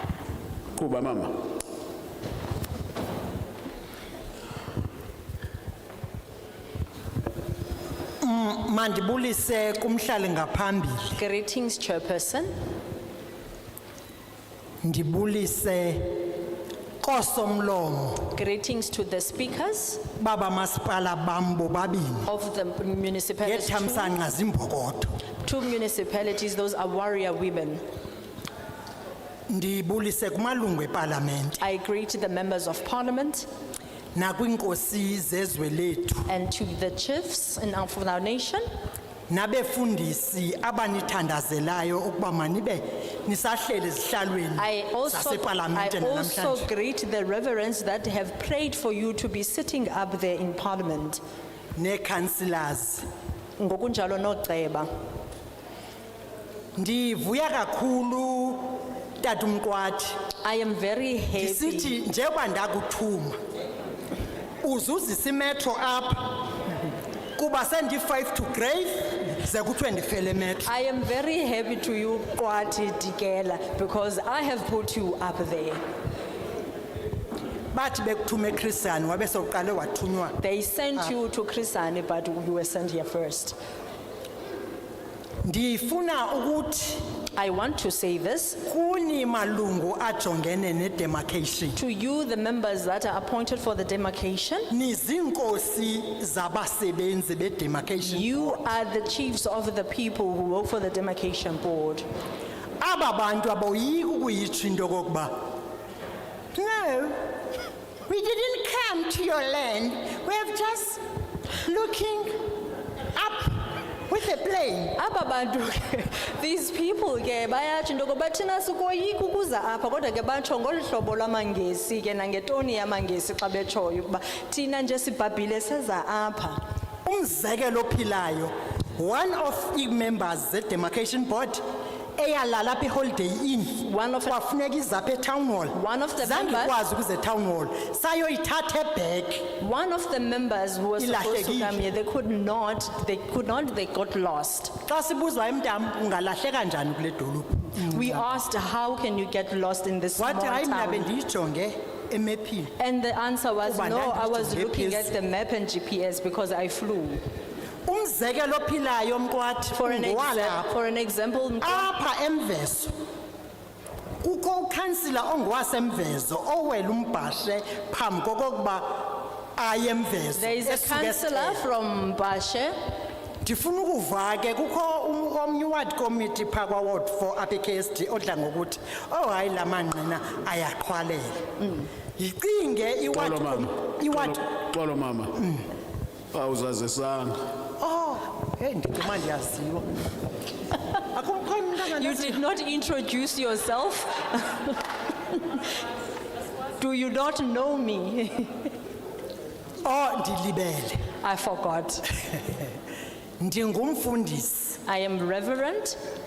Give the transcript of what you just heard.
kuba mama Mandibulise kumhlali ngaphambili, Greetings, Chairperson. ndibulise kosomlomo Greetings to the speakers baba masipala bambo babini. of the municipalities. Yethamsanqa zimbokodo. Two municipalities, those are warrior women. Ndibulise kumalungu eParliament I greet the members of parliament na kwinkosi zezwe lethu and to the chiefs in our, for our nation nabefundisi abanithandazelayo ukuba manibe nisahlele ezihlalweni I also, I zaseParliamente also namhlanje. greet the reverends that have prayed for you to be sitting up there in parliament. neeCouncillors. Ngokunjalo noceba. Ndivuya kakhulu tatumqwathi I am very happy. Ndisithi njengoba ndakuthuma uzuzisa imetro apha kuba sendi-five to grave ze kuthiwe ndifele metro I am very happy to you, Kwati Dikela, because I have put you up there. bathi bekuthume echristian wabe sowuqale wathunywa They sent you to Krisani, but you were sent here first. ndifuna ukuthi I want to say this kuni malungu ajongene nedemarcation to you, the members that are appointed for the demarcation. niziinkosi zabasebenzi bedemarcation You are the chiefs of the people who work for the demarcation board. aba bantu aboyiki ukuyitsho into okokuba no we didn't come to your land we're just looking up with a plane Aba bantu ke, these people ke bayatsho into yokokuba thina sikoyika ukuza apha kodwa ke batsho ngolu hlobo lwamaNgesi ke nangetoni yamaNgesi xa betshoyo ukuba thina nje sibhabhile seza apha. umzekelo ophilayo one of ii-members ze-demarcation board eyalala apha eholiday inn One of- kwafuneka izapha etown hall One of the Zange members- ikwazi ukuza etown hall sayoyithatha ebhek One of the members who was supposed to come here, they could not, they could not, they got lost. xa sibuzwa emntam ungalahleka njani kule dolophu We asked, how can you get lost in this small wathi hayi mna town? bendiyijonge emephini And the answer was, Kuba no, I was ndandithi looking GPS. at the map and GPS because I flew. umzekelo ophilayo mkwathi For an example, ngowalapha for an example, Ah, apha emvezo kukho ukhansila ongowasemvezo owela umbhashe phambi kokokuba aye emvezo there is a esuke councillor esixeko. from Bashe. ndifuna ukuva ke kukho um- omnye iward committee phaa kwaward four apha ekhsd odla ngokuthi oh hayi la manqina ayaqhwalela Mm. yicinge iward xolo mama com- iward Xolo- xolo mama awuzazisanga Oh, hey, ndicuma ndiyaziwa. Akukho umntana You nasi. did not introduce yourself. Do you not know me? Oh, ndilibele. I forgot. Ndingumfundisi, I am Reverend